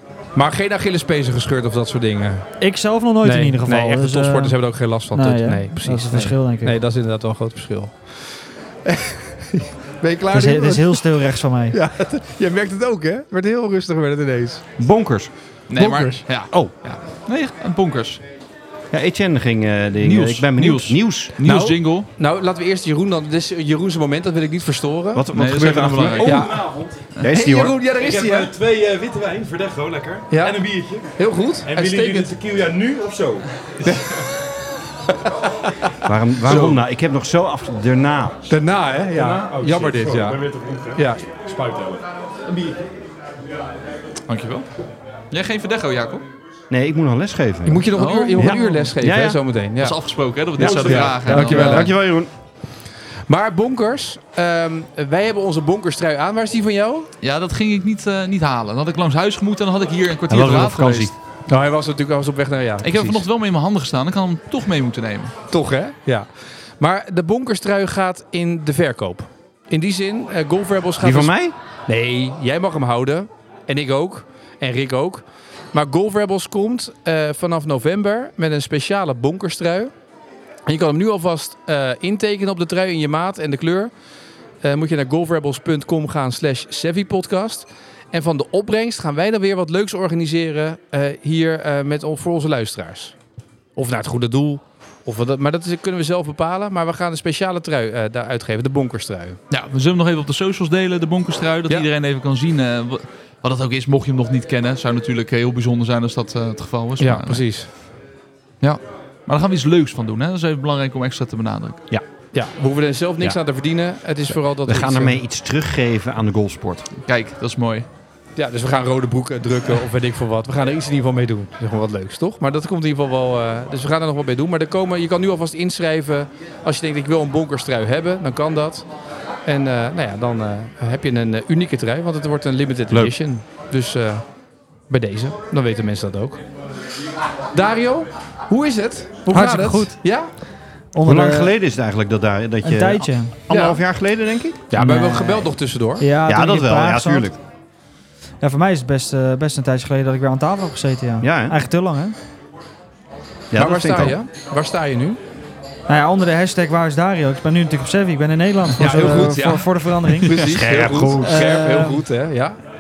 Maar geen Achillespezen gescheurd of dat soort dingen. Ik zelf nog nooit in ieder geval. Nee, echte Dus, eh, topsporters hebben er ook geen last van. nou Dat- ja, nee, dat precies. is het verschil, nee. denk ik. Nee, dat is inderdaad wel een groot verschil. ben je klaar? het, is, nu? het is heel stil rechts van mij. Ja, jij merkt het ook, hè? Het werd heel rustig werd het ineens. Bonkers. Nee, Bonkers. maar... Ja. Oh. Ja. Nee, bonkers. Ja, Etienne ging eh dingen. Nieuws. Ik ben benieuwd. Nieuws. Nieuwsjingle. Nou, laten we eerst Jeroen dan. Dit is Jeroen's moment, dat wil ik niet verstoren. Wat, wat Nee, dat is gebeurt er even achter? Oh, belangrijk. Ja. Goedenavond. Daar is Hey, die hoor. Jeroen, ja, daar Ik is heb hij. eh, hè? twee eh, witte wijn, Verdecho, lekker. Ja. En een biertje. Heel goed. En willen jullie de Uitstekend. tequila nu of zo? Waarom, waarom nou? Ik heb nog zo af... Daarna. Daarna, hè? Ja. Ah, oh, Jammer shit, dit, sorry, ja. Ik ben weer te vroeg, hè. Ja. Spuit hebben. Een biertje. Dankjewel. Jij geen Verdecho, Jacob? Nee, ik moet nog lesgeven. Je moet je nog een Oh. uur, je nog een Ja. uur les geven, Ja, ja. hè, zometeen. Ja. Dat is afgesproken, hè? Dat we dit zouden Ja. vragen. Ja, En dan, dankjewel. eh, Dankjewel, Jeroen. Maar bonkers, ehm, wij hebben onze bonkerstrui aan. Waar is die van jou? Ja, dat ging ik niet, eh, niet halen. Dan had ik langs huis gemoet en dan had ik hier een Hij kwartier was te weer op laat vakantie. geweest. Nou, hij was natuurlijk al eens op weg naar ja. Ik heb hem vanochtend wel mee in mijn handen gestaan. Ik had hem toch mee moeten nemen. Toch, hè? Ja. Maar de bonkerstrui gaat in de verkoop. In die zin, eh Golf Rebels gaat... Die van als- mij? Nee, jij mag hem houden. En ik ook. En Rick ook. Maar Golf Rebels komt eh, vanaf november met een speciale bonkerstrui. En je kan hem nu alvast eh, intekenen op de trui in je maat en de kleur. Eh, moet je naar golfrebels.com gaan slash Podcast. En van de opbrengst gaan wij dan weer wat leuks organiseren eh, hier eh, met, voor onze luisteraars. Of naar het goede doel. Of wat, dat- maar dat is- kunnen we zelf bepalen. Maar we gaan een speciale trui eh, daar uitgeven, de bonkerstrui. Ja, we zullen hem nog even op de socials delen, de bonkerstrui. Dat Ja. iedereen even kan zien eh, wa- wat dat ook is. Mocht je hem nog niet kennen. Het zou natuurlijk heel bijzonder zijn als dat eh, het geval was. Ja, maar, precies. maar daar gaan we iets leuks van doen. Hè? Dat is even belangrijk om extra te benadrukken. Ja, we hoeven er zelf niks Ja. aan te verdienen. Het is vooral dat We het, gaan eh, ermee iets teruggeven aan de golfsport. Kijk, dat is mooi. Ja, dus we gaan rode broeken drukken of weet ik veel wat. We gaan er iets in ieder geval mee doen. Dat is gewoon wat leuks, toch? Maar dat komt in ieder geval wel. eh, dus we gaan er nog wat mee doen. Maar er komen, je kan nu alvast inschrijven. Als je denkt, ik wil een bonkerstrui hebben, dan kan dat. En eh, nou ja, dan eh, heb je een eh, unieke trui, want het wordt een limited Leuk. edition. Dus eh, bij deze, dan weten mensen dat ook. Dario, hoe is het? Hoe gaat Hartstikke het? goed. Ja? Onder Hoe lang de- geleden is het eigenlijk dat, daar, dat je... Een tijdje. Anderhalf jaar geleden, denk ik? Ja, maar we hebben Nee. gebeld nog tussendoor. Ja, toen Ja, ik dat in wel. Praag Ja, zat. tuurlijk. Ja, voor mij is het best, eh, best een tijdje geleden dat ik weer aan tafel heb gezeten, ja. Ja, hè? Eigenlijk te lang, hè? Ja, maar dat waar vind ik sta ook. je? Waar sta je nu? Nou ja, onder de hashtag waar is Dario? Ik ben nu natuurlijk op Sevi, ik ben in Nederland voor, Ja, heel zo- goed, ja. voor, voor de verandering. Precies, Scherp, heel goed. goed. Scherp, Eh, heel goed, hè? Ja.